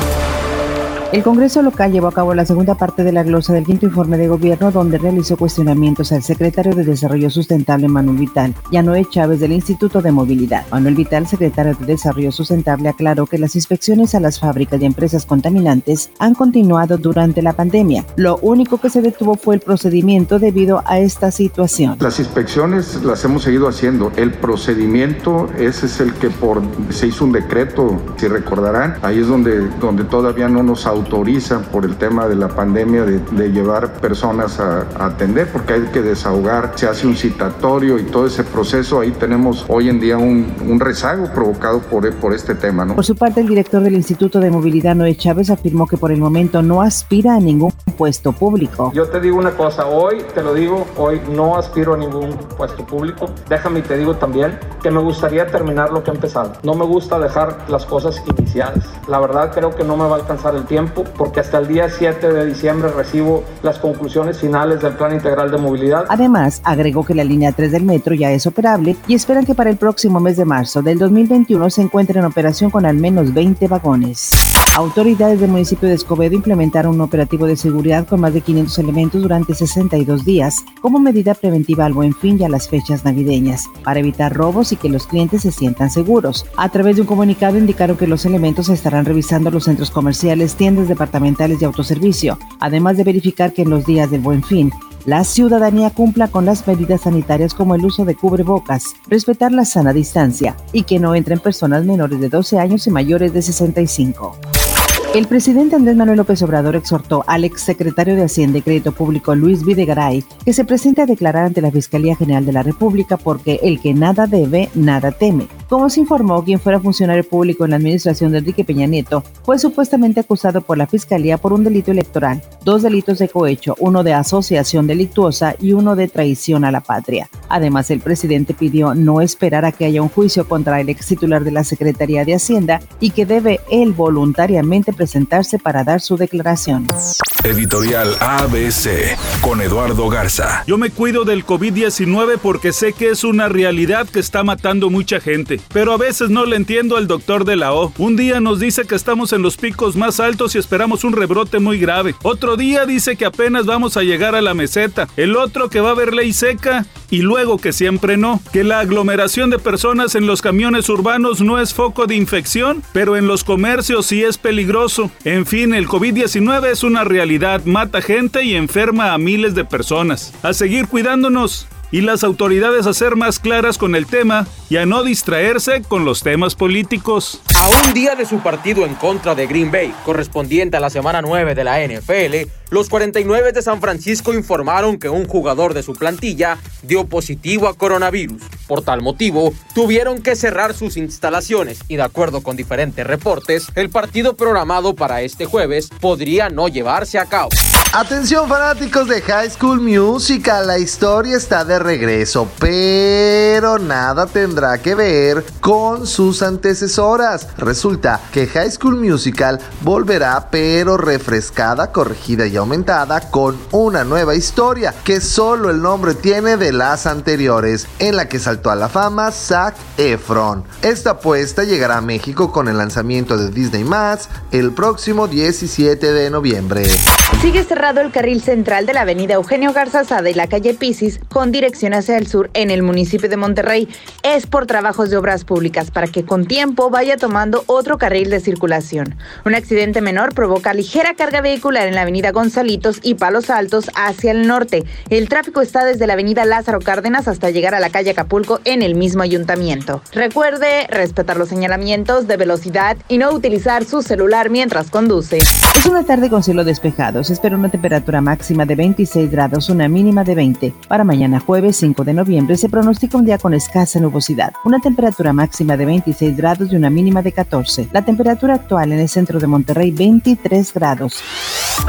El Congreso local llevó a cabo la segunda parte de la glosa del quinto informe de gobierno donde realizó cuestionamientos al secretario de Desarrollo Sustentable Manuel Vital y a Noé Chávez del Instituto de Movilidad. Manuel Vital, secretario de Desarrollo Sustentable, aclaró que las inspecciones a las fábricas y empresas contaminantes han continuado durante la pandemia. Lo único que se detuvo fue el procedimiento debido a esta situación. Las inspecciones las hemos seguido haciendo. El procedimiento, ese es el que por se hizo un decreto, si recordarán, ahí es donde, donde todavía no nos autorizan por el tema de la pandemia de, llevar personas a, atender porque hay que desahogar, se hace un citatorio y todo ese proceso, ahí tenemos hoy en día un, rezago provocado por, por este tema. ¿no? Por su parte, el director del Instituto de Movilidad, Noé Chávez, afirmó que por el momento no aspira a ningún puesto público. Yo te digo una cosa, hoy te lo digo, hoy no aspiro a ningún puesto público. Déjame y te digo también que me gustaría terminar lo que he empezado. No me gusta dejar las cosas iniciadas. La verdad creo que no me va a alcanzar el tiempo porque hasta el día 7 de diciembre recibo las conclusiones finales del Plan Integral de Movilidad. Además, agregó que la línea 3 del metro ya es operable y esperan que para el próximo mes de marzo del 2021 se encuentre en operación con al menos 20 vagones. Autoridades del municipio de Escobedo implementaron un operativo de seguridad con más de 500 elementos durante 62 días como medida preventiva al buen fin y a las fechas navideñas, para evitar robos y que los clientes se sientan seguros. A través de un comunicado indicaron que los elementos estarán revisando los centros comerciales, tiendas departamentales y autoservicio, además de verificar que en los días del buen fin la ciudadanía cumpla con las medidas sanitarias como el uso de cubrebocas, respetar la sana distancia y que no entren personas menores de 12 años y mayores de 65. El presidente Andrés Manuel López Obrador exhortó al exsecretario de Hacienda y Crédito Público Luis Videgaray que se presente a declarar ante la Fiscalía General de la República porque el que nada debe, nada teme. Como se informó, quien fuera funcionario público en la administración de Enrique Peña Nieto fue supuestamente acusado por la Fiscalía por un delito electoral, dos delitos de cohecho, uno de asociación delictuosa y uno de traición a la patria. Además, el presidente pidió no esperar a que haya un juicio contra el ex titular de la Secretaría de Hacienda y que debe él voluntariamente presentar presentarse para dar su declaración. Editorial ABC con Eduardo Garza. Yo me cuido del COVID-19 porque sé que es una realidad que está matando mucha gente, pero a veces no le entiendo al doctor de la O. Un día nos dice que estamos en los picos más altos y esperamos un rebrote muy grave. Otro día dice que apenas vamos a llegar a la meseta. El otro que va a haber ley seca y luego que siempre no. Que la aglomeración de personas en los camiones urbanos no es foco de infección, pero en los comercios sí es peligroso. En fin, el COVID-19 es una realidad, mata gente y enferma a miles de personas. A seguir cuidándonos y las autoridades a ser más claras con el tema y a no distraerse con los temas políticos. A un día de su partido en contra de Green Bay, correspondiente a la semana 9 de la NFL, los 49 de San Francisco informaron que un jugador de su plantilla dio positivo a coronavirus. Por tal motivo, tuvieron que cerrar sus instalaciones y de acuerdo con diferentes reportes, el partido programado para este jueves podría no llevarse a cabo. Atención fanáticos de High School Musical, la historia está de regreso, pero nada tendrá que ver con sus antecesoras. Resulta que High School Musical volverá, pero refrescada, corregida y aumentada, con una nueva historia que solo el nombre tiene de las anteriores, en la que saltó a la fama Zac Efron. Esta apuesta llegará a México con el lanzamiento de Disney Más el próximo 17 de noviembre. Sigue cerrado el carril central de la avenida Eugenio Garza Sada y la calle Pisis con dirección hacia el sur en el municipio de Monterrey. Es por trabajos de obras públicas para que con tiempo vaya tomando otro carril de circulación. Un accidente menor provoca ligera carga vehicular en la avenida Gonzalitos y Palos Altos hacia el norte. El tráfico está desde la avenida Lázaro Cárdenas hasta llegar a la calle Acapulco en el mismo ayuntamiento. Recuerde respetar los señalamientos de velocidad y no utilizar su celular mientras conduce. Es una tarde con cielo despejado espera una temperatura máxima de 26 grados, una mínima de 20. Para mañana jueves 5 de noviembre se pronostica un día con escasa nubosidad, una temperatura máxima de 26 grados y una mínima de 14. La temperatura actual en el centro de Monterrey 23 grados.